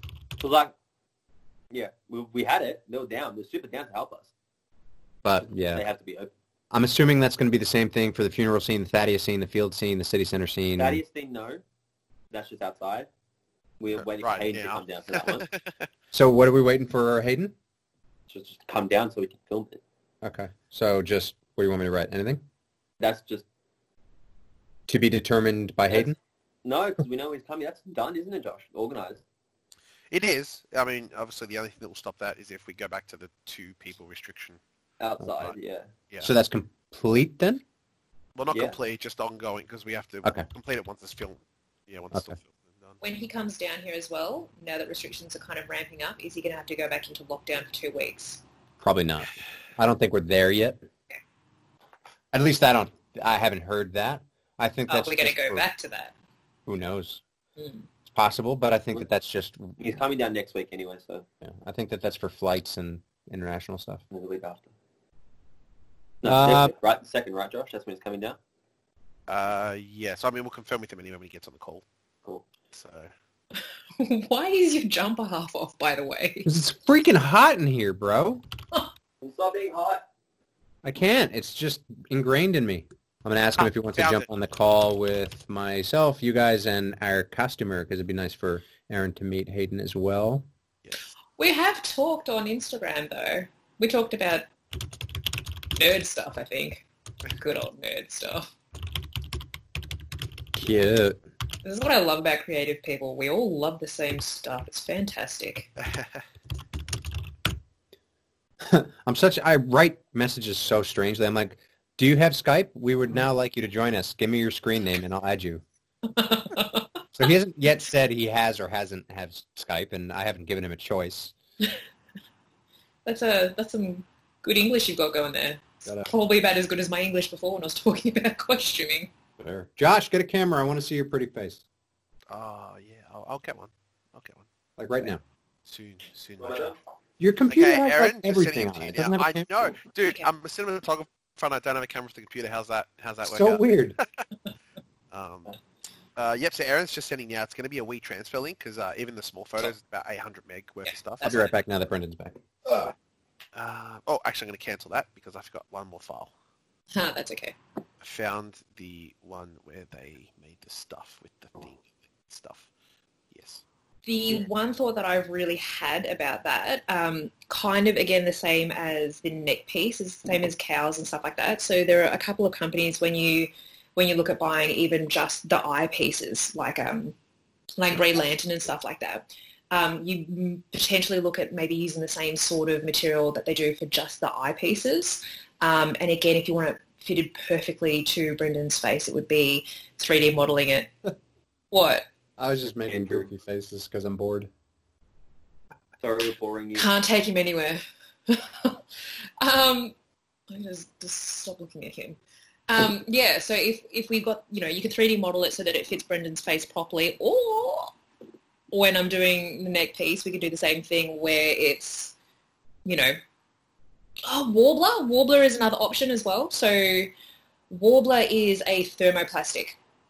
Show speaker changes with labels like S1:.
S1: So like, yeah, we, we had it. They were down. They're super down to help us.
S2: But yeah.
S1: They have to be open.
S2: I'm assuming that's going to be the same thing for the funeral scene, the Thaddeus scene, the field scene, the city center scene.
S1: Thaddeus thing, no. That's just outside. We're
S3: Uh,
S1: waiting
S3: right
S1: for Hayden
S3: now.
S1: to come down for that one.
S2: So what are we waiting for, Hayden?
S1: just, just come down so we can film it.
S2: Okay. So just what do you want me to write? Anything
S1: That's just
S2: to be determined by Hayden?
S1: No, because we know he's coming. That's done, isn't it, Josh? Organized.
S3: It is. I mean, obviously, the only thing that will stop that is if we go back to the two people restriction.
S1: outside. Yeah.
S3: Yeah.
S2: So that's complete then?
S3: well, not
S1: yeah.
S3: complete, just ongoing because we have to
S2: Okay.
S3: complete it once it's filmed. Yeah, once it's all
S2: Okay.
S3: filmed and done.
S4: When he comes down here as well, now that restrictions are kind of ramping up, is he going to have to go back into lockdown for two weeks?
S2: Probably not. I don't think we're there yet. At least I don't. I haven't heard that. I think
S4: Are
S2: that's
S4: we going to
S2: just
S4: Oh,
S2: for-
S4: go back to that?
S2: Who knows?
S4: Mm.
S2: It's possible, but I
S4: Mm-hmm.
S2: think that that's just.
S1: He's coming down next week anyway, so
S2: yeah, I think that that's for flights and international stuff.
S1: the week after. No,
S2: Uh,
S1: next week, right, second, right, Josh? That's when he's coming down.
S3: Uh, yeah. So I mean, we'll confirm with him anyway when he gets on the call.
S1: Cool.
S3: So
S4: Why is your jumper half off, by the way?
S2: 'Cause It's freaking hot in here, bro.
S1: Stop being hot.
S2: I can't. It's just ingrained in me. I'm gonna ask him if he wants to
S3: Found
S2: jump
S3: it.
S2: on the call with myself, you guys, and our customer, because it'd be nice for Aaron to meet Hayden as well.
S4: We have talked on Instagram though. We talked about nerd stuff, I think. Good old nerd stuff.
S2: Cute.
S4: This is what I love about creative people. We all love the same stuff. It's fantastic.
S2: I'm such. I write messages so strangely. I'm like, "Do you have Skype? We would now like you to join us. Give me your screen name, and I'll add you." So he hasn't yet said he has or hasn't have Skype, and I haven't given him a choice.
S4: that's a that's some good English you've got going there. It's
S2: Got it.
S4: probably about as good as my English before when I was talking about costuming.
S2: Fair. Josh, get a camera. I want to see your pretty face,
S3: Oh, yeah. I'll, I'll get one. I'll get one
S2: like right now.
S3: soon. Soon.
S1: Right
S3: Roger.
S1: up.
S2: Your computer
S3: okay,
S2: has
S3: Aaron.
S2: like
S3: just
S2: everything
S3: sending
S2: on
S3: it to
S2: it.
S3: you
S2: It doesn't
S3: now.
S2: have a
S3: I know,
S2: camera.
S3: dude.
S4: Okay.
S3: I'm a cinematographer and I don't have a camera for the computer. How's that? How's that work
S2: So
S3: out?
S2: weird.
S3: Um, uh, yep. So Aaron's just sending now. It's going to be a wee transfer link because uh, even the small photos is about 800 meg worth
S4: Yeah,
S3: of stuff.
S2: I'll be right back now that Brendan's back.
S3: Uh, oh, actually, I'm going to cancel that because I forgot one more file.
S4: Huh, that's okay.
S3: I found the one where they made the stuff with the thing stuff. Yes.
S4: The one thought that I've really had about that, um, kind of again the same as the neck piece, is the same as cows and stuff like that. So there are a couple of companies when you when you look at buying even just the eye pieces, like um, like Grey Lantern and stuff like that. Um, you m- potentially look at maybe using the same sort of material that they do for just the eye pieces. Um, and again, if you want it fitted perfectly to Brendan's face, it would be 3D modeling it. what?
S2: I was just making goofy faces because I'm bored.
S1: Sorry, we're boring you.
S4: Can't take him anywhere. um, I just, just stop looking at him. Um, yeah, so if, if we got, you know, you could 3D model it so that it fits Brendan's face properly, or when I'm doing the neck piece, we could do the same thing where it's, you know, oh, Warbler. Warbler is another option as well. So Warbler is a thermoplastic.